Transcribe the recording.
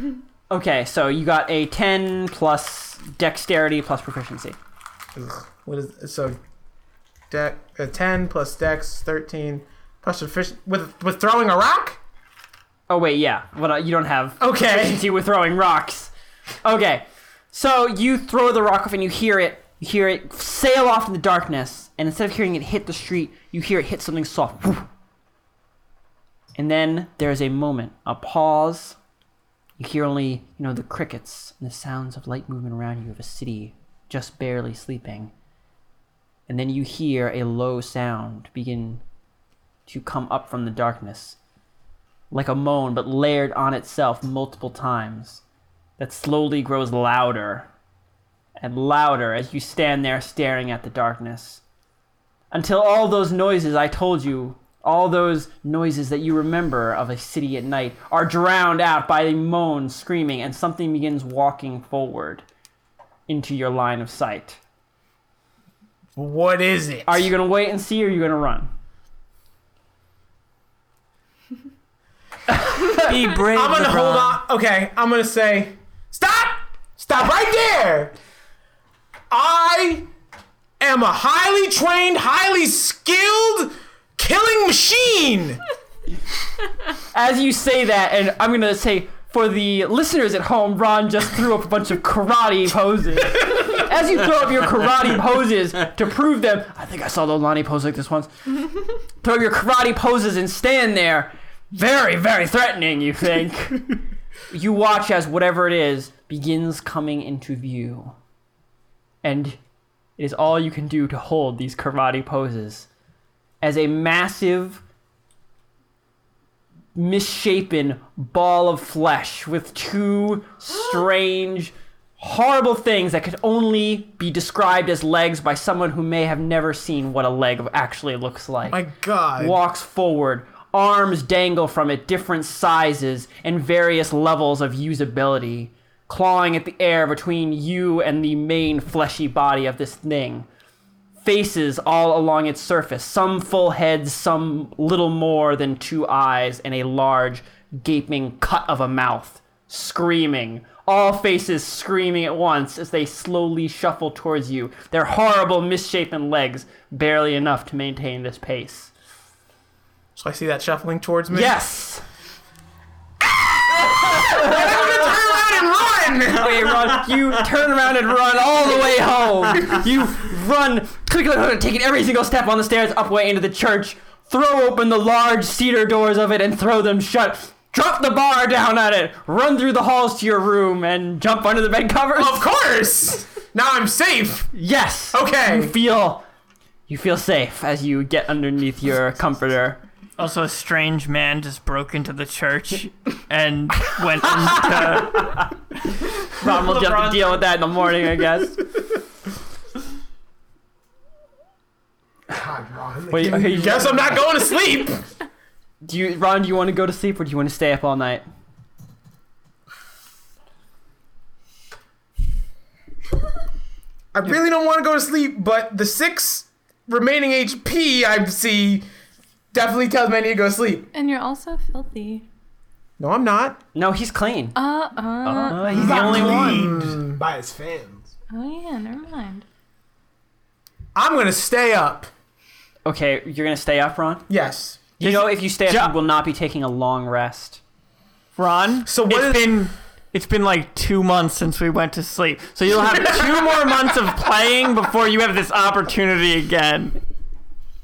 Okay, so you got a ten plus dexterity plus proficiency. what is so? Deck uh, ten plus dex thirteen plus efficient with with throwing a rock. Oh wait, yeah. Well, uh, you don't have Okay. proficiency with throwing rocks. Okay, so you throw the rock off and you hear it. You hear it sail off in the darkness, and instead of hearing it hit the street, you hear it hit something soft. Woof. And then there is a moment, a pause. You hear only, you know, the crickets and the sounds of light movement around you of a city just barely sleeping. And then you hear a low sound begin to come up from the darkness like a moan, but layered on itself multiple times, that slowly grows louder and louder as you stand there staring at the darkness. Until all those noises I told you, all those noises that you remember of a city at night, are drowned out by a moan, screaming, and something begins walking forward into your line of sight. What is it? Are you going to wait and see, or are you going to run? Be brave. I'm gonna hold on. Okay, I'm gonna say, stop, stop right there. I am a highly trained, highly skilled killing machine. as you say that, and I'm gonna say for the listeners at home, Ron just threw up a bunch of karate poses. as you throw up your karate poses to prove them, I think I saw Lonnie pose like this once. throw up your karate poses and stand there, very, very threatening. You think? you watch as whatever it is begins coming into view, and it is all you can do to hold these karate poses as a massive misshapen ball of flesh with two strange, horrible things that could only be described as legs by someone who may have never seen what a leg actually looks like. My God. Walks forward, arms dangle from it, different sizes and various levels of usability, clawing at the air between you and the main fleshy body of this thing faces all along its surface, some full heads, some little more than two eyes, and a large, gaping cut of a mouth, screaming. All faces screaming at once as they slowly shuffle towards you, their horrible, misshapen legs barely enough to maintain this pace. So I see that shuffling towards me. Yes! Turn around and run. Hey, Ron, you turn around and run all the way home. You run, quickly, taking every single step on the stairs up way into the church. Throw open the large cedar doors of it and throw them shut. Drop the bar down at it. Run through the halls to your room and jump under the bed covers. Of course. Now I'm safe. Yes. Okay. You feel, you feel safe as you get underneath your comforter. Also, a strange man just broke into the church and went into. Ron will have to deal with that in the morning, I guess. God, Ron. Wait, okay, you- Guess I'm not going to sleep. Do you, Ron? Do you want to go to sleep or do you want to stay up all night? I really don't want to go to sleep, but the six remaining HP I see definitely tells me I need to go to sleep. And you're also filthy. No, I'm not. No, he's clean. Uh uh. Uh, he's the only one. Mm. one. By his fans. Oh yeah, never mind. I'm gonna stay up. Okay, you're gonna stay up, Ron. Yes. You know, if you stay up, Ja- you will not be taking a long rest. Ron, So what it's is- been it's been like two months since we went to sleep. So you'll have two more months of playing before you have this opportunity again.